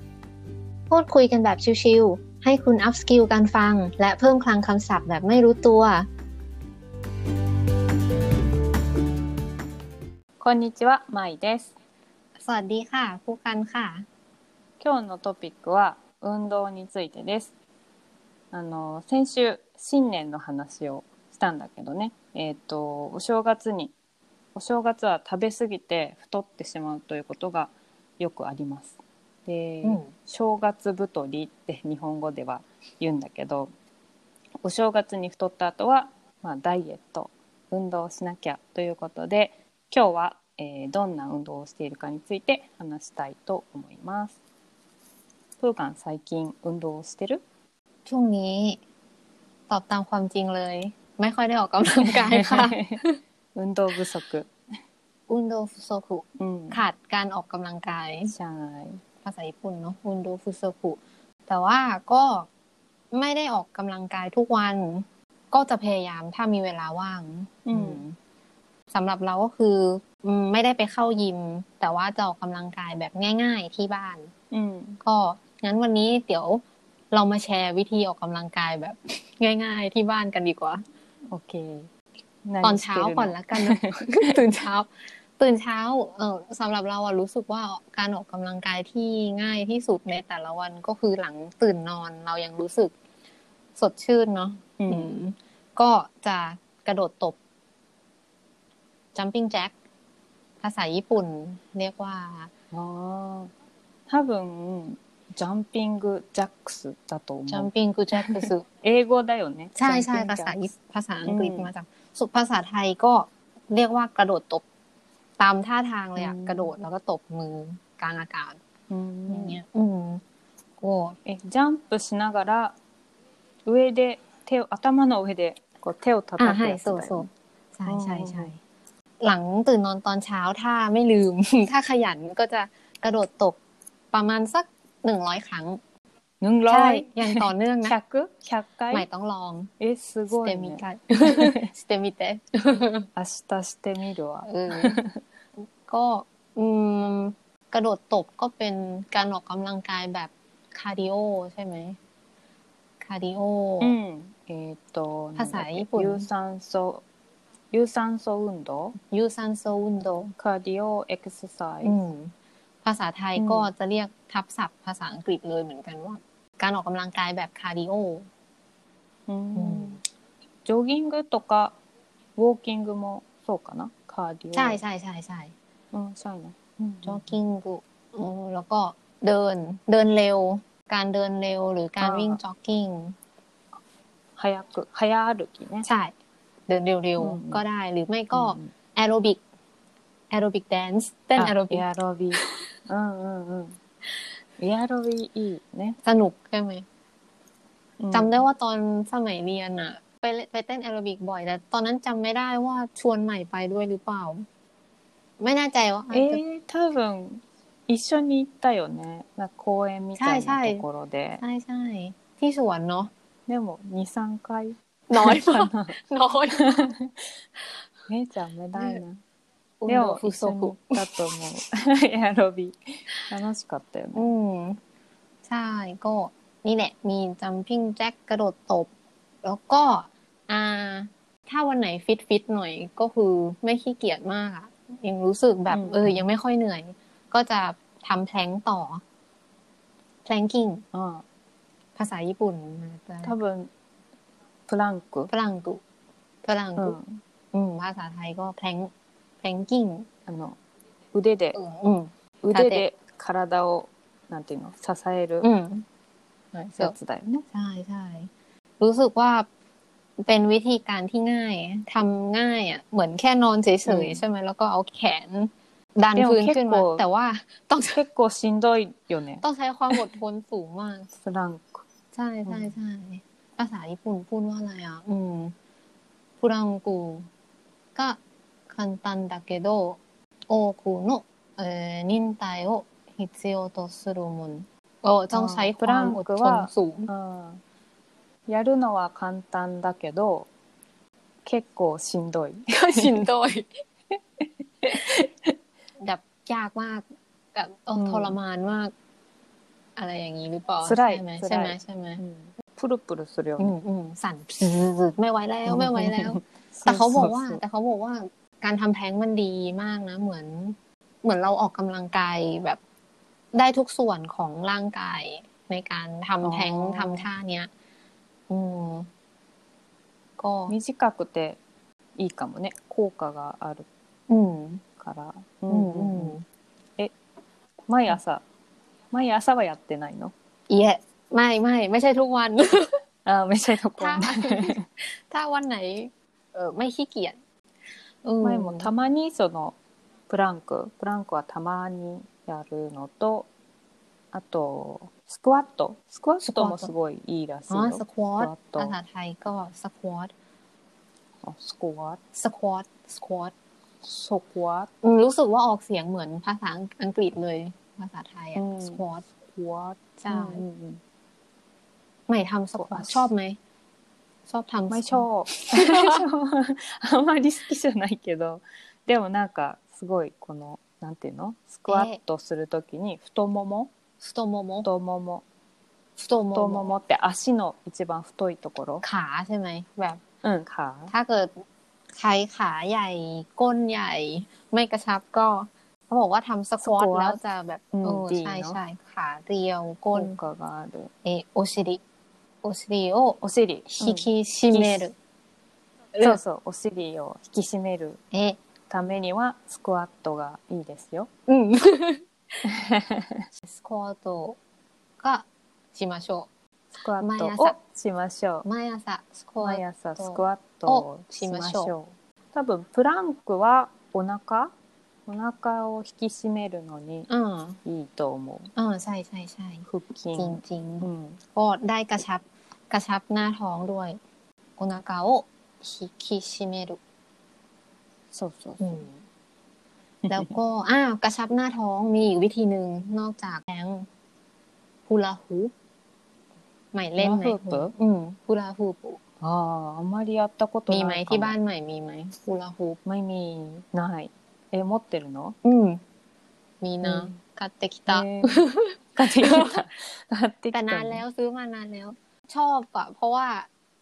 พูดคุยกันแบบชิวๆ ให้คุณอัพสกิลการฟัง และเพิ่มคลังคำศัพท์แบบไม่รู้ตัว こんにちは、まいです。 สวัสดีค่ะผู้กันค่ะ 今日のトピックは運動についてです。あの先週新年の話をしたんだけどね。えっ、とお正月にお正月は食べ過ぎて太ってしまうということがよくあります。で、うん正月太りって日本語では言うんだけど、お正月に太った後はまあダイエット、運動をしなきゃということで、今日は、えーどんな運動をしているかについて話したいと思います。プーカン最近運動をしてる？ ช่วงนี้ ตอบตามความจริงเลย ไม่ค่อยได้ออกกำลังกายค่ะ 運動不足。 อุนโดฟุโซคุ うん。 ขาดการออกกำลังกาย ใช่ ภาษาญี่ปุ่นเนาะอุนโดฟุโซคุแต่ว่าก็ไม่ได้ออกกำลังกายทุกวัน ก็จะพยายามถ้ามีเวลาว่าง อืม สำหรับเราก็คืออืมไม่ได้ไปเข้ายิม แต่ว่าจะออกกำลังกายแบบง่าย ๆ ที่บ้าน อืม ก็งั้นวันนี้เดี๋ยวเรามาแชร์วิธีออกกำลังกายแบบ ง่าย ๆ ที่บ้านกันดีกว่า โอเค ตอน เช้าก่อนละกันเนอะ ตื่นเช้า ตื่นเช้าเออสำหรับเราอะรู้สึกว่าการออกกำลังกายที่ง่ายที่สุดในแต่ละวันก็คือหลังตื่นนอนเรายังรู้สึกสดชื่นเนาะ อืม ก็จะกระโดดตบ jumping jack ภาษาญี่ปุ่น เรียกว่า ああ、多分ジャンピングジャックスだと思う。 jumping jack คือ 英語だよね。 ใช่ใช่ Jumping ภาษา jacks ภาษาอังกฤษ อืม มาจากสุภาษาไทยก็เรียกว่ากระโดดตบ ตามท่าทางเลยอะ อืม กระโดดแล้วก็ตบมือกลางอากาศ う อย่างん。เงี้ย อืมโอ้ え、ジャンプしながら上で手を頭の上でこう手を อ่า 叩く ใช่ やつだ สู้ よね。 สู้ใช่ใช่ใช่หลังตื่นนอนตอนเช้าถ้าไม่ลืม ถ้าขยันก็จะกระโดดตบประมาณสักหนึ่งร้อยครั้ง ヌンロ ใช่ イ。 อย่างต่อเนื่องนะ 百百 ใหม่ 回。 ต้องลอง え、す ส ご เต い มิ ね。 ไต สเตมิเตะ 明日してみるわ。 เออ ก็อืมกระโดดตบก็เป็นการออกกำลังกายแบบคาร์ดิโอใช่ไหมคาร์ดิโอ うん。えっと、なんだっけパサイポン有酸素有酸素運動、 ยูซันโซอุนโด カーディオエクササイズ。 ภาษาไทย อืม ก็จะเรียกทับศัพท์ภาษาอังกฤษเลยเหมือนกันว่า การออกกำลังกายแบบคาร์ดิโอ んジョギングとかウォーキングもそうかなカーディオ ใช่ใช่ใช่ใช่ うんそうやなうん จ็อกกิ้งกุแล้วก็เดินเดินเร็ว การเดินเร็วหรือการวิ่งจ็อกกิ้ง 早く早歩きね ใช่ เดินเร็ว อืม ๆ ก็ได้หรือไม่ก็ うん แอโรบิกแอโรบิกแดนซ์เต้น あ แอโรบิก エアロビうんうんうんエアロビいいね สนุกใช่ไหม うん จำได้ว่าตอนสมัยเรียนอะไปเล่นไปเต้นแอโรบิกบ่อยแต่ตอนนั้นจำไม่ได้ว่าชวนใหม่ไปด้วยหรือเปล่า ไม่แน่ใจว่า えー多分一緒に行ったよねなんか公園みたい ใช่ な ใช่ ところで ใช่ใช่ที่สวนเนาะ でも23回 น้อยมาก かな น้อยมาก ねちゃんめだいな อุ で โด も ฟุ 一 โซ 緒に คุ 行ったと思 うエアロビ楽しかったよね อืมใช่ก็นี่แหละ มีจัมพิ้งแจ็คกระโดดตบ แล้วก็อ่า ถ้าวันไหนฟิตฟิตหน่อยก็คือไม่ขี้เกียจมากอะยังรู้สึกแบบ อืม เออ ยังไม่ค่อยเหนื่อย ก็จะทำแพลงต่อ แพลงกิ้ง うん ภาษาญี่ปุ่นนะจ๊ะ 多分プランク ฝ、รั่งกุฝรั่ง う กุ ん、 อืม ภาษาไทยก็แพลงแพลงกิ้ง あの腕で เอออืม 腕で体をなんていうの支える อืมใช่ やつだよね。 ใช่ใช่ รู้สึกว่าเป็นวิธีการที่ง่ายทำง่ายอ่ะ เหมือนแค่นอนเฉ อืมยๆ ใช่ไหมแล้วก็เอาแขน ดัน เดี๋ยว พื้นขึ้นมา แค่กด แต่ว่าต้องใช้ 結構しんどいよね ต้องใช้ความอดทนสูงมาก プランク。 ใช่ใช่ใช่ภาษาญี่ปุ่นพูดว่าอะไรอ่ะ อืมพูรังกูก็คันตันดะเกโดโอคุโนะเอ่อนินไตโอฮิซิโอโตสึรุมุนก็ต้องใช้ความอดทนสูง うん、やるのは簡単だけど結構 しんどい。 ชินโดยแบบยากมากแบบเออ อืม ทรมานมาก อะไรอย่างนี้หรือเปล่า 辛い ใช่ไหม 辛い ใช่ไหมใช่ไหม プルプルするよ อื ね。 มอืมสั่น ไม่ไหวแล้วไม่ไหว แล้ว そう แต่เขาบอกว่า そうそう แต่เขาบอกว่าการทำแท้งมันดีมากนะ เหมือน เหมือนเราออกกำลังกายแบบได้ทุกส่วนของร่างกายในการทำแท้ง อ๋อ ทำท่าเนี้ย อืมก็ 短くていいかもね。効果がある อืม から。 อื うん ม う อื ん ม うん毎朝、毎朝はやってないの เยไม่ไม่ไม่ใช่ทุกวัน あー、めっちゃとこ ถ้า。ถ้าวันไหน เออไม่ขี้เกียจอืม 前もたまにそのプランク、プランクはたまにやるのと、あと、スクワット。スクワットもすごいいいらしい อ๋อ よ。 สควอต スクワッภาษาไทยก็สควอต ト。あスクワット。 สควอตสควอต スクワ อืมรู้สึกว่าออกเสียงเหมือนภาษาอังกฤษเลย ภาษาไทย う อะ ん สควอต ットは。 ใช่ うんうんうん ใหม่ทำสควอตชอบไหม ชอบทำ ไม่ชอบ あんまり好きじゃないけどでもなんかすごいこのなんていうのスクワットするときに太もも สโตโมโม 太もも สโตโม 太も โม もって足の一番太いところ、 ขาใช่ไหม แบบ うん、か ถ้าเกิดใครขาใหญ่ ก้นใหญ่ ไม่กระชับก็ เขาบอกว่าทำสควอต สควอต แล้วจะแบบ อืม เออ ดี ใช่ เนอะ ใช่ขาเรียวก้น 効果がある เออโอชิริโอชิริโอ お尻、 ฮิ うん คิชิเมรุ そうそうお尻を引き締める เอะ ためにはスクワットがいいですようん スコアトがしましょスクワット毎を朝しましょうう。毎朝スコア毎朝スクワットをしまししましょう多分プランクはお腹お腹を引き締めるのにうんいいと思ううんใช่ใช่ใช่ 腹筋 จริงจริง うん ๆก็ได้กระชับกระชับหน้าท้องด้วยโอนาคาโอฮิคิชิเมรุ そうそう อืมแล้วก็อ้าวกระชับหน้าท้องมีอีกวิธีหนึ่งนอกจากแรงฮูลาฮูปใหม่เล่นไหม ฮูลาฮูป อืมฮูลาฮูป あああんまりやったこと มีไหม ないか ที่ も บ้านใหม่มีไหมฮูลาฮูป ไม่มีないえ持ってるのうんมีนะ うん買ってきたえー買ってき た買ってき แต่ た นานแล้วซื้อมานานแล้ว ชอบอะเพราะว่า